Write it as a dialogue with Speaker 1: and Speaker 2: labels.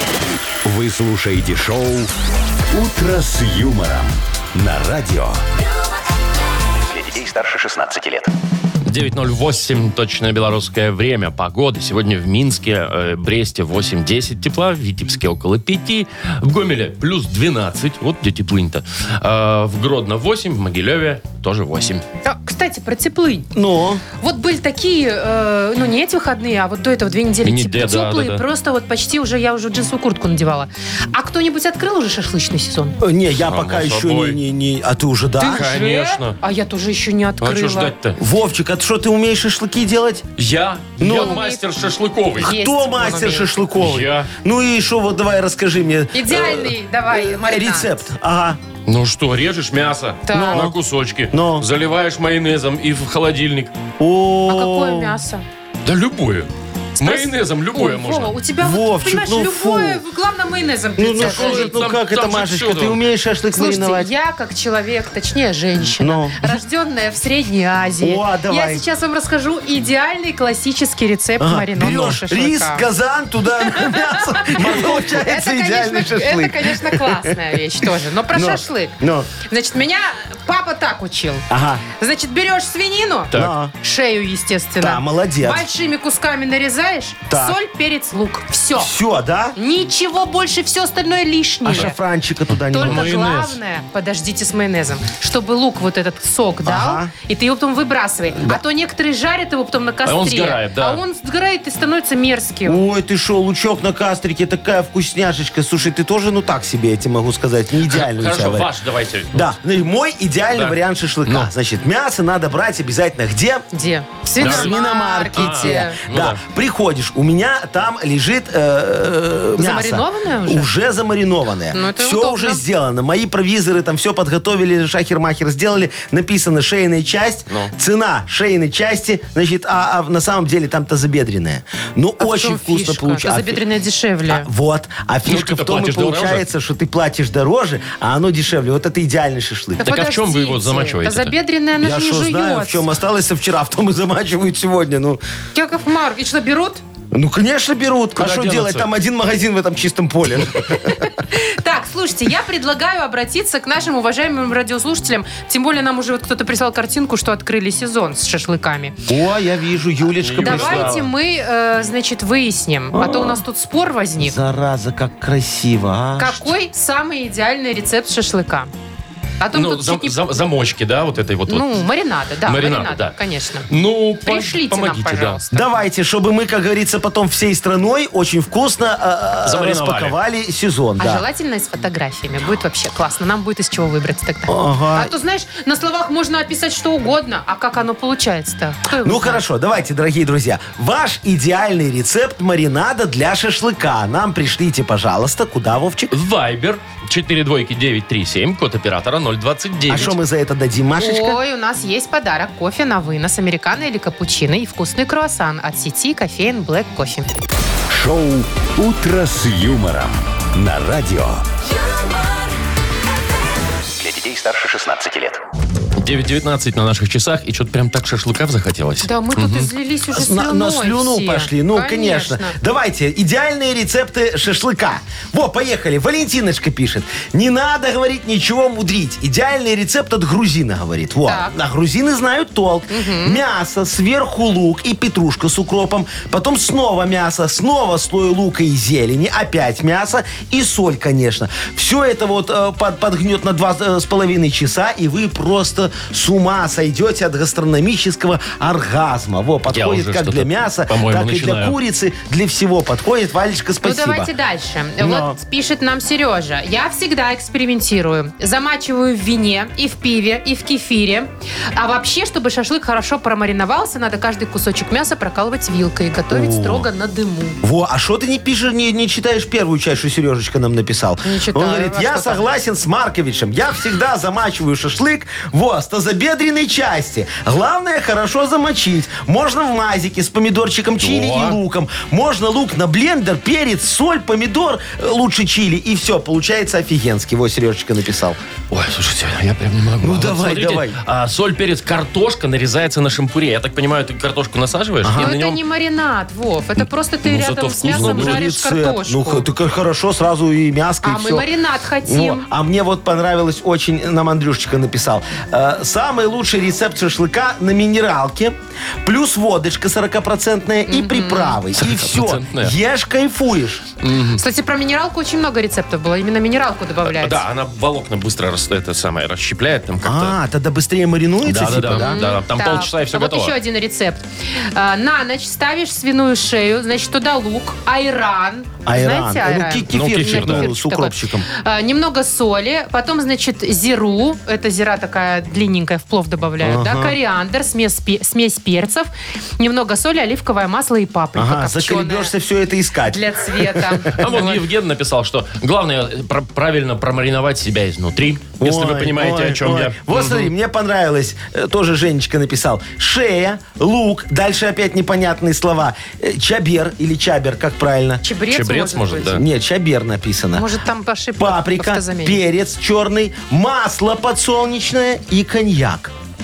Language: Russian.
Speaker 1: Вы слушаете шоу «Утро с юмором» на радио.
Speaker 2: Для детей старше 16 лет.
Speaker 3: 9.08, точное белорусское время. Погода сегодня в Минске, э, Бресте 8-10 тепла, в Витебске около 5, в Гомеле плюс 12, вот где теплынь-то. Э, в Гродно 8, в Могилеве тоже 8.
Speaker 4: А, Кстати, про теплынь.
Speaker 5: Ну,
Speaker 4: Вот были такие, э, ну не эти выходные, а вот до этого две недели
Speaker 3: Не-
Speaker 4: теп-
Speaker 3: да, да,
Speaker 4: теплые,
Speaker 3: да, да.
Speaker 4: просто вот почти уже я уже джинсовую куртку надевала. А кто-нибудь открыл уже шашлычный сезон?
Speaker 5: э, не, я
Speaker 3: Само
Speaker 5: пока еще
Speaker 3: собой.
Speaker 5: не, не, не- А ты уже, да?
Speaker 4: Ты уже?
Speaker 3: Конечно.
Speaker 4: А я тоже еще не
Speaker 3: А
Speaker 4: открыла.
Speaker 3: что ждать-то?
Speaker 5: Вовчик, а что ты умеешь шашлыки делать?
Speaker 3: Я?
Speaker 5: Ну.
Speaker 3: я мастер шашлыковый.
Speaker 4: Есть,
Speaker 5: Кто
Speaker 4: он
Speaker 5: мастер
Speaker 4: умеет.
Speaker 5: шашлыковый?
Speaker 3: Я.
Speaker 5: Ну и еще вот давай расскажи мне.
Speaker 4: Идеальный, давай,
Speaker 5: э,
Speaker 4: маринад.
Speaker 5: Рецепт. Ага.
Speaker 3: Ну что, режешь мясо
Speaker 4: Так. Ну.
Speaker 3: на кусочки,
Speaker 5: Ну.
Speaker 3: заливаешь майонезом и в холодильник.
Speaker 5: О. ну,
Speaker 4: А какое мясо?
Speaker 3: Да любое. Майонезом любое
Speaker 4: Ой,
Speaker 3: можно.
Speaker 4: Вова, у тебя, вот,
Speaker 5: Вовчик,
Speaker 4: понимаешь,
Speaker 5: ну
Speaker 4: любое, главное, майонезом
Speaker 5: Ну, ну,
Speaker 4: рецепт.
Speaker 5: что же, ну
Speaker 3: Там-
Speaker 5: как
Speaker 3: там
Speaker 5: это,
Speaker 3: же
Speaker 5: Машечка,
Speaker 3: всё
Speaker 5: ты
Speaker 3: там.
Speaker 5: умеешь шашлык
Speaker 4: Слушайте,
Speaker 5: мариновать?
Speaker 4: я как человек, точнее женщина,
Speaker 5: Ну.
Speaker 4: рожденная в Средней Азии,
Speaker 5: О, давай.
Speaker 4: я сейчас вам расскажу идеальный классический рецепт
Speaker 5: Ага,
Speaker 4: маринованного
Speaker 5: Берешь
Speaker 4: шашлыка.
Speaker 5: рис, казан, туда мясо.
Speaker 4: это,
Speaker 5: Получается идеальный
Speaker 4: конечно, это,
Speaker 5: шашлык. Ну.
Speaker 4: конечно, классная вещь тоже. Но про
Speaker 5: Но,
Speaker 4: шашлык.
Speaker 5: но.
Speaker 4: Значит, меня папа так учил.
Speaker 5: Ага.
Speaker 4: Значит, берешь свинину,
Speaker 3: Так.
Speaker 5: На.
Speaker 4: шею, естественно.
Speaker 5: Да, молодец.
Speaker 4: Большими кусками нарезаешь,
Speaker 5: Так.
Speaker 4: соль, перец, лук. Все.
Speaker 5: Все, Ну, да?
Speaker 4: Ничего больше, все остальное лишнее.
Speaker 5: А шафранчика туда не
Speaker 4: Только
Speaker 5: надо.
Speaker 3: Майонез.
Speaker 4: главное, подождите с майонезом, чтобы лук вот этот сок дал,
Speaker 5: Ага.
Speaker 4: и ты его потом выбрасывай. А то некоторые жарят его потом на костре.
Speaker 3: он сгорает, да.
Speaker 4: А он сгорает и становится мерзким.
Speaker 5: Ой, ты шо, лучок на кастрике, такая вкусняшечка. Слушай, ты тоже, ну так себе, я тебе могу сказать, не идеальный у тебя
Speaker 3: Хорошо,
Speaker 5: вариант.
Speaker 3: ваш давайте.
Speaker 5: Да, ну и мой идеальный
Speaker 3: Да.
Speaker 5: вариант шашлыка.
Speaker 3: Ну.
Speaker 5: Значит, мясо надо брать обязательно где?
Speaker 4: Где? В
Speaker 5: В свиномаркете.
Speaker 4: свиномаркете.
Speaker 3: А, ну
Speaker 5: да.
Speaker 3: да.
Speaker 5: приходишь, у меня там лежит э, э, мясо.
Speaker 4: Замаринованное уже?
Speaker 5: Уже замаринованное.
Speaker 4: Ну, это
Speaker 5: все
Speaker 4: удобно.
Speaker 5: уже сделано. Мои провизоры там все подготовили, шахер-махер сделали. Написано шейная часть,
Speaker 3: Ну.
Speaker 5: цена шейной части, значит, а, а на самом деле там тазобедренная. Ну,
Speaker 4: А в
Speaker 5: очень
Speaker 4: чем
Speaker 5: вкусно
Speaker 4: фишка?
Speaker 5: получается.
Speaker 4: Тазобедренная дешевле.
Speaker 5: А, вот. А фишка
Speaker 3: ты-то
Speaker 5: в том и
Speaker 3: Ну, типа, платишь дороже.
Speaker 5: получается, что ты платишь дороже, а оно дешевле. Вот это идеальный шашлык.
Speaker 4: Да
Speaker 3: Так а в чем вы его
Speaker 4: подождите,
Speaker 3: замачиваете-то?
Speaker 4: Тазобедренная, она
Speaker 5: Я
Speaker 4: же не
Speaker 5: что знаю, в
Speaker 4: жует.
Speaker 5: чем осталось со вчера, в том и замачивают сегодня. Ну,
Speaker 4: Яков Марк, и что, берут?
Speaker 5: ну конечно, берут.
Speaker 3: Куда
Speaker 5: а что
Speaker 3: денутся?
Speaker 5: делать? Там один магазин в этом чистом поле.
Speaker 4: Так, слушайте, я предлагаю обратиться к нашим уважаемым радиослушателям. Тем более нам уже вот кто-то прислал картинку, что открыли сезон с шашлыками.
Speaker 5: О, я вижу, Юлечка
Speaker 4: Давайте
Speaker 5: прислала.
Speaker 4: мы, э, значит, выясним. А то у нас тут спор возник.
Speaker 5: Зараза, как красиво, а.
Speaker 4: Какой самый идеальный рецепт шашлыка? Потом
Speaker 3: ну,
Speaker 4: тут
Speaker 3: зам-
Speaker 4: чуть не-
Speaker 3: зам- замочки, да, вот этой вот. вот.
Speaker 4: Ну, маринада, да,
Speaker 3: Маринада,
Speaker 4: маринада,
Speaker 3: да.
Speaker 4: конечно.
Speaker 3: Ну, по-
Speaker 4: Пришлите
Speaker 3: помогите,
Speaker 4: нам,
Speaker 3: да.
Speaker 4: пожалуйста.
Speaker 5: Давайте, чтобы мы, как говорится, потом всей страной очень вкусно а, а,
Speaker 3: Замариновали.
Speaker 5: распаковали сезон.
Speaker 4: А
Speaker 5: да.
Speaker 4: желательно и с фотографиями. Будет вообще классно. Нам будет из чего выбрать тогда.
Speaker 5: Ага.
Speaker 4: А то, знаешь, на словах можно описать что угодно, а как оно получается-то? Кто его
Speaker 5: Ну
Speaker 4: знает?
Speaker 5: хорошо, давайте, дорогие друзья. Ваш идеальный рецепт маринада для шашлыка. Нам пришлите, пожалуйста, куда, Вовчик?
Speaker 3: Вайбер 42937, код оператора 029.
Speaker 5: А что мы за это дадим, Машечка?
Speaker 4: Ой, у нас есть подарок. Кофе на вынос, американо или капучино и вкусный круассан от сети кофеин Black Кофе.
Speaker 1: Шоу «Утро с юмором» на радио.
Speaker 6: юмор,
Speaker 2: Для детей старше 16 лет.
Speaker 3: 9.19 на наших часах, и что-то прям так шашлыков захотелось.
Speaker 4: Да, мы тут излились уже
Speaker 5: На,
Speaker 4: слюной.
Speaker 5: на слюну
Speaker 4: все.
Speaker 5: пошли. Ну, конечно. Давайте, идеальные рецепты шашлыка. Во, поехали. Валентиночка пишет. Не надо, говорит, ничего мудрить. Идеальный рецепт от грузина, говорит. Во,
Speaker 4: Так.
Speaker 5: а грузины знают толк. Мясо, сверху лук и петрушка с укропом. Потом снова мясо, снова слой лука и зелени. Опять мясо и соль, конечно. Все это вот э, под- подгнет на два э, с половиной часа, и вы просто с ума сойдете от гастрономического оргазма. Во, подходит
Speaker 3: уже
Speaker 5: как
Speaker 3: что-то,
Speaker 5: для мяса,
Speaker 3: по-моему,
Speaker 5: так и для
Speaker 3: начинаю.
Speaker 5: курицы, для всего подходит. Валечка,
Speaker 4: Ну,
Speaker 5: спасибо.
Speaker 4: давайте дальше.
Speaker 5: Но.
Speaker 4: Вот пишет нам Сережа. Я всегда экспериментирую. Замачиваю в вине, и в пиве, и в кефире. А вообще, чтобы шашлык хорошо промариновался, надо каждый кусочек мяса прокалывать вилкой и готовить строго на дыму.
Speaker 5: Во, а что ты не пишешь, не, не читаешь первую часть, что Сережечка нам написал?
Speaker 4: Не читаю,
Speaker 5: Он говорит,
Speaker 4: а
Speaker 5: я
Speaker 4: что там?»
Speaker 5: согласен с Марковичем, я всегда замачиваю шашлык, во, с тазобедренной части. Главное, хорошо замочить. Можно в мазике с помидорчиком чили
Speaker 3: Да.
Speaker 5: и луком. Можно лук на блендер, перец, соль, помидор, э, лучше чили. И все, получается офигенски. Во, Сережечка написал.
Speaker 3: Ой, слушайте, я прям не могу.
Speaker 5: Ну,
Speaker 3: А вот
Speaker 5: давай,
Speaker 3: смотрите,
Speaker 5: давай.
Speaker 3: а, соль, перец, картошка нарезается на шампуре. Я так понимаю, ты картошку насаживаешь? и
Speaker 5: А, Ну,
Speaker 4: Но
Speaker 3: на
Speaker 4: это
Speaker 3: нем-
Speaker 4: не маринад, Вов. Это просто ты
Speaker 3: ну, зато
Speaker 4: рядом с
Speaker 3: вкусно
Speaker 4: мясом
Speaker 3: будет.
Speaker 4: А жаришь
Speaker 5: Рецепт. Ну,
Speaker 4: картошку.
Speaker 5: х- так хорошо, сразу и мяско, и
Speaker 4: а мы
Speaker 5: всё.
Speaker 4: маринад
Speaker 5: Во,
Speaker 4: хотим.
Speaker 5: а мне вот понравилось очень, нам Андрюшечка написал, э, самый лучший рецепт шашлыка на минералке, плюс водочка 40-процентная и приправы. И все,
Speaker 3: 40-процентная.
Speaker 5: ешь, кайфуешь.
Speaker 4: Кстати, про минералку очень много рецептов было. Именно минералку добавляется.
Speaker 3: Да, она волокна быстро рас- это самое расщепляет там как-то.
Speaker 5: А, тогда быстрее маринуется,
Speaker 3: Да, да,
Speaker 5: типа,
Speaker 3: да,
Speaker 5: да?
Speaker 3: да, там
Speaker 4: Так,
Speaker 3: полчаса и все
Speaker 4: а вот
Speaker 3: готово.
Speaker 4: еще один рецепт. А, На ночь ставишь свиную шею, значит, туда лук, айран.
Speaker 5: Айран.
Speaker 4: Знаете, а
Speaker 5: Э,
Speaker 4: айран?
Speaker 5: Ну, ки- кефир,
Speaker 3: Ну, кефир, да.
Speaker 5: ну, с
Speaker 4: Такой.
Speaker 5: укропчиком.
Speaker 4: А, Немного соли, потом, значит, зиру. Это зира такая длинненькая, в плов добавляют, да? Кориандр, смесь, пе- смесь перцев, немного соли, оливковое масло и паприка
Speaker 5: Ага,
Speaker 4: копченая
Speaker 5: заколебешься все это искать.
Speaker 4: Для цвета.
Speaker 3: А вот Евген написал, что главное э, про- правильно промариновать себя изнутри, если вы
Speaker 5: Ой,
Speaker 3: понимаете,
Speaker 5: ой,
Speaker 3: о чем
Speaker 5: ой.
Speaker 3: я.
Speaker 5: Вот смотри, мне понравилось, э, тоже Женечка написал, шея, лук, дальше опять непонятные слова, э, чабер или чабер, как правильно?
Speaker 4: Чебрец,
Speaker 3: Чебрец, может,
Speaker 4: быть.
Speaker 3: да.
Speaker 5: Нет, чабер написано.
Speaker 4: Может, там ошибка в
Speaker 5: паприка,
Speaker 4: автозамене.
Speaker 5: перец черный, масло подсолнечное и коньяк.